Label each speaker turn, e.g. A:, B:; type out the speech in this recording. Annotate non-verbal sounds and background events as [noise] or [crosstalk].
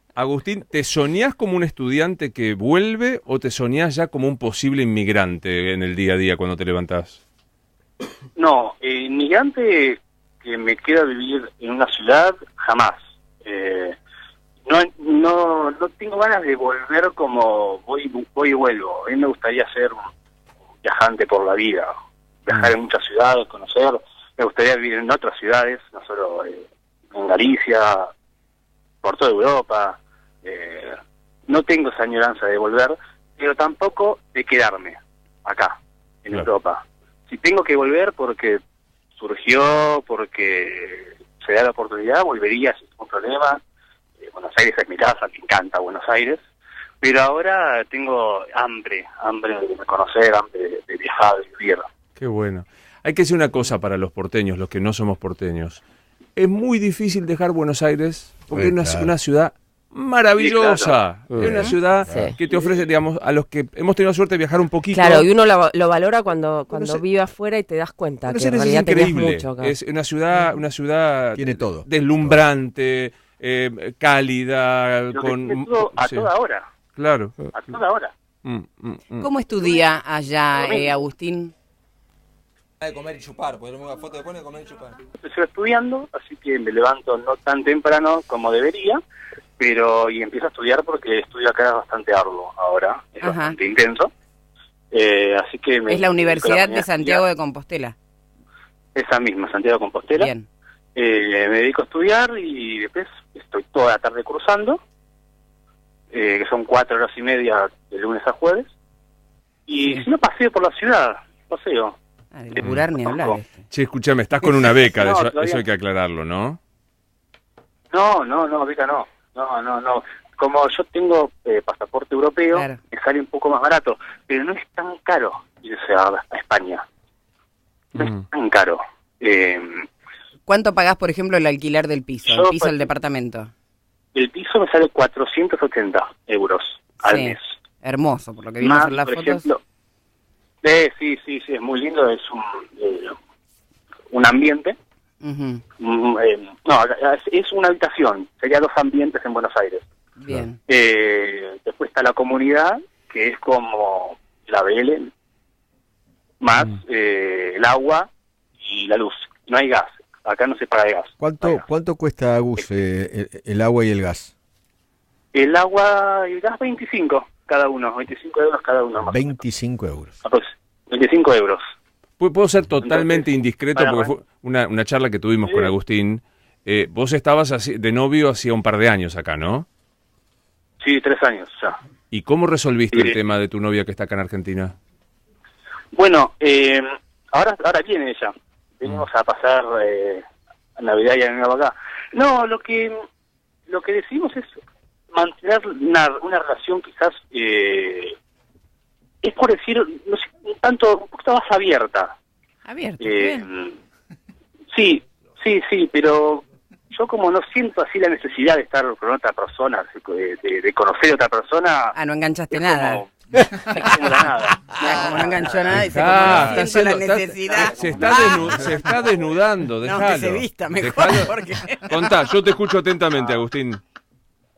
A: Agustín, ¿te soñás como un estudiante que vuelve o te soñás ya como un posible inmigrante en el día a día cuando te levantás?
B: No, eh, inmigrante que me queda vivir en una ciudad, jamás. Eh, no, no, no tengo ganas de volver como voy, voy y vuelvo. A mí me gustaría ser un viajante por la vida, viajar en muchas ciudades, conocer. Me gustaría vivir en otras ciudades, no solo eh, en Galicia, por toda Europa. Eh, no tengo esa añoranza de volver, pero tampoco de quedarme acá, en
A: Claro.
B: Europa. Si tengo que volver porque surgió, porque se da la oportunidad, volvería sin ningún problema. Eh, Buenos Aires es mi casa, me encanta Buenos Aires. Pero ahora tengo hambre, hambre de conocer, hambre de, de viajar, de vivir.
A: Qué bueno. Hay que decir una cosa para los porteños, los que no somos porteños. Es muy difícil dejar Buenos Aires porque
C: Sí,
A: es una,
C: claro.
A: una ciudad maravillosa.
C: Sí, claro.
A: Es una ciudad
D: Sí.
A: que te ofrece, digamos, a los que hemos tenido la suerte de viajar un poquito.
D: Claro, y uno lo, lo valora cuando, cuando
A: Buenos Aires-
D: vive afuera y te das cuenta
A: Buenos
D: que en
A: Aires es
D: realidad tenías
A: increíble.
D: mucho acá.
A: Es una ciudad, una ciudad
C: Tiene todo.
A: deslumbrante, eh, cálida,
B: Lo que
A: con
B: es todo a
A: sí,
B: toda hora, Ah.
A: Claro.
B: a toda hora.
A: Mm, mm, mm.
E: ¿Cómo es tu día allá, eh, Agustín?
F: de comer y chupar, porque una foto que pone de comer y chupar.
B: Estoy estudiando, así que me levanto no tan temprano como debería, pero y empiezo a estudiar porque estudio acá bastante arduo ahora, es
E: Ajá.
B: bastante intenso. Eh, así que me-
E: Es la Universidad de Santiago
B: de...
E: de Compostela.
B: Esa misma, Santiago de Compostela.
E: Bien.
B: Eh, me dedico a estudiar y después estoy toda la tarde cursando, eh, que son cuatro horas y media de lunes a jueves. Y si no paseo por la ciudad, paseo.
E: Ah, de laburar ni hablar. este.
A: Che, escúchame, estás con una beca,
B: [laughs] No,
A: eso, eso
B: todavía
A: hay que aclararlo, ¿no?
B: No, no, no, Vika, no. No, no, no. Como yo tengo eh, pasaporte europeo,
E: Claro.
B: me sale un poco más barato, pero no es tan caro irse a, a España. No
A: Mm.
B: es tan caro. Eh,
E: ¿Cuánto pagás, por ejemplo, el alquiler del piso?
B: Yo,
E: El piso
B: pues,
E: del departamento.
B: el piso me sale 480 euros al
E: Sí.
B: mes.
E: Hermoso, por lo que vimos
B: más,
E: en las
B: por
E: fotos.
B: ejemplo. Eh, sí, sí, sí, es muy lindo, es un, eh, un ambiente.
E: Ujú,
B: Mm, eh, no, acá- es- es una habitación, sería dos ambientes en Buenos Aires.
E: Bien.
B: Eh, después está la comunidad, que es como la BL, más eh, el agua y la luz. No hay gas, acá no se paga de gas. No hay
C: ¿Cuánto,
B: gas.
C: cuánto cuesta, Agus, eh, el, el agua y el gas?
B: El agua y el gas 25 cada uno, 25 euros cada uno. Más o menos.
C: 25 euros.
B: Aprox- 25 euros.
A: Pu- Puedo ser totalmente
B: Entonces,
A: indiscreto
B: para,
A: porque fue
B: bueno.
A: una, una charla que tuvimos
B: Sí.
A: con Agustín. Eh, vos estabas así- de novio hacía un par de años acá, ¿no?
B: Sí, tres años ya.
A: ¿Y cómo resolviste el
B: Sí.
A: tema de tu novia que está acá en Argentina?
B: Bueno, eh, ahora ahora viene ella. Venimos a pasar eh, Navidad y Año Nuevo acá. No, lo que lo que decimos es mantener una, una relación quizás eh, es por decir no sé, un tanto un poquito más abierta.
E: Abierto.
B: Eh,
E: bien.
B: sí, sí, sí, pero yo como no siento así la necesidad de estar con otra persona, de, de- de conocer a otra persona.
E: Ah, no enganchaste
B: es
E: nada.
B: como- es como la nada.
E: Ah, [laughs] como no enganchó nada, dice,
A: Ah,
E: como no
A: está
E: siento la
A: haciendo- está-
E: necesidad. Ah.
A: se, está desnu- se está desnudando,
E: No,
A: déjalo.
E: que se vista mejor,
A: Dejalo.
E: [laughs] porque...
A: Contá, yo te escucho atentamente, Agustín.